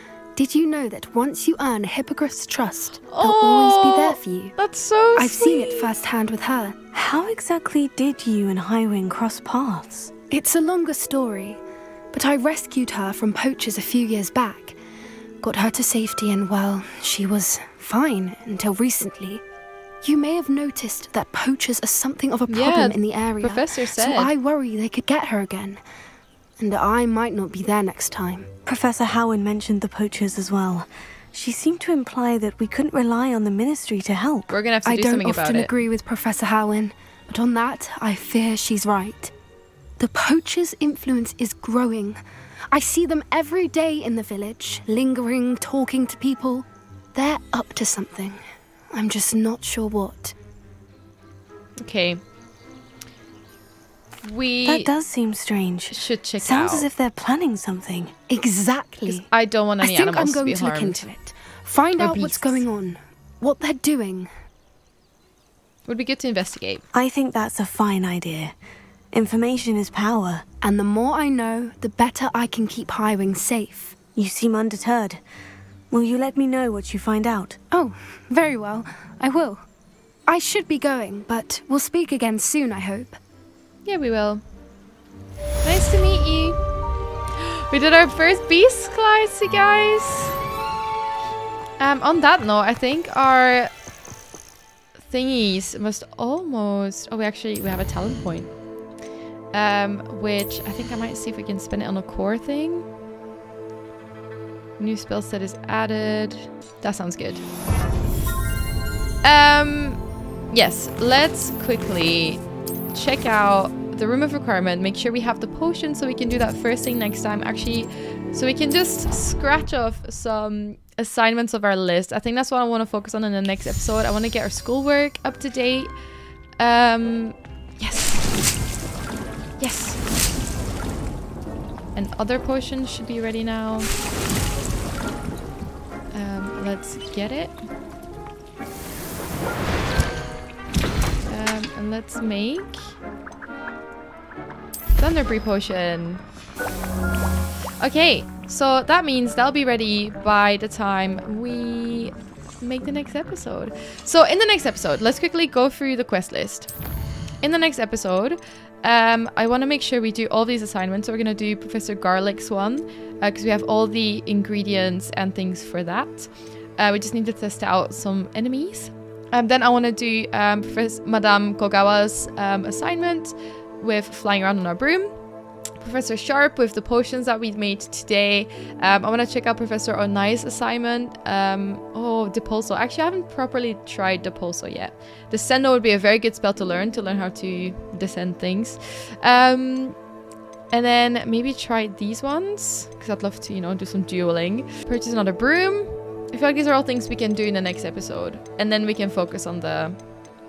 Did you know that once you earn a hippogriff's trust, they'll always be there for you? That's so I've seen it firsthand with her. How exactly did you and Highwing cross paths? It's a longer story, but I rescued her from poachers a few years back. Got her to safety, and well, she was fine until recently. You may have noticed that poachers are something of a problem Yeah, in the area. Professor said. So said. I worry they could get her again. And I might not be there next time. Professor Howin mentioned the poachers as well. She seemed to imply that we couldn't rely on the ministry to help. We're gonna have to I do don't often agree with Professor Howin, but on that, I fear she's right. The poacher's influence is growing. I see them every day in the village, lingering, talking to people. They're up to something. I'm just not sure what. Okay. We That does seem strange. should check Sounds out. as if they're planning something. Exactly. I don't want any I think animals I'm going to to look into it. Find Or out what's going on, what they're doing. Would be good to investigate. I think that's a fine idea. Information is power. And the more I know, the better I can keep Highwing safe. You seem undeterred. Will you let me know what you find out? Oh, very well. I will. I should be going, but we'll speak again soon, I hope. Yeah, we will. Nice to meet you. We did our first beast class, you guys. Um, on that note, I think our thingies must almost. Oh, we actually we have a talent point. Um, which I think I might see if we can spin it on a core thing. New spell set is added. That sounds good. Um, yes, let's quickly check out the room of requirement. Make sure we have the potion so we can do that first thing next time. Actually, so we can just scratch off some assignments of our list. I think that's what I want to focus on in the next episode. I want to get our schoolwork up to date. Um, yes. Yes. And other potions should be ready now. Let's get it. Um, and let's make Thunderbrew potion. Okay, so that means that'll be ready by the time we make the next episode. So in the next episode, let's quickly go through the quest list. In the next episode, um, I want to make sure we do all these assignments. So we're going to do Professor Garlick's one because we have all the ingredients and things for that. Uh, we just need to test out some enemies. Um, then I want to do um, Professor Madame Kogawa's um, assignment with flying around on our broom. Professor Sharp with the potions that we made today. Um, I want to check out Professor Onai's assignment. Um, oh, Depulso. Actually, I haven't properly tried Depulso yet. Descendo would be a very good spell to learn, to learn how to descend things. Um, and then maybe try these ones, because I'd love to, you know, do some dueling. Purchase another broom. I feel like these are all things we can do in the next episode. And then we can focus on the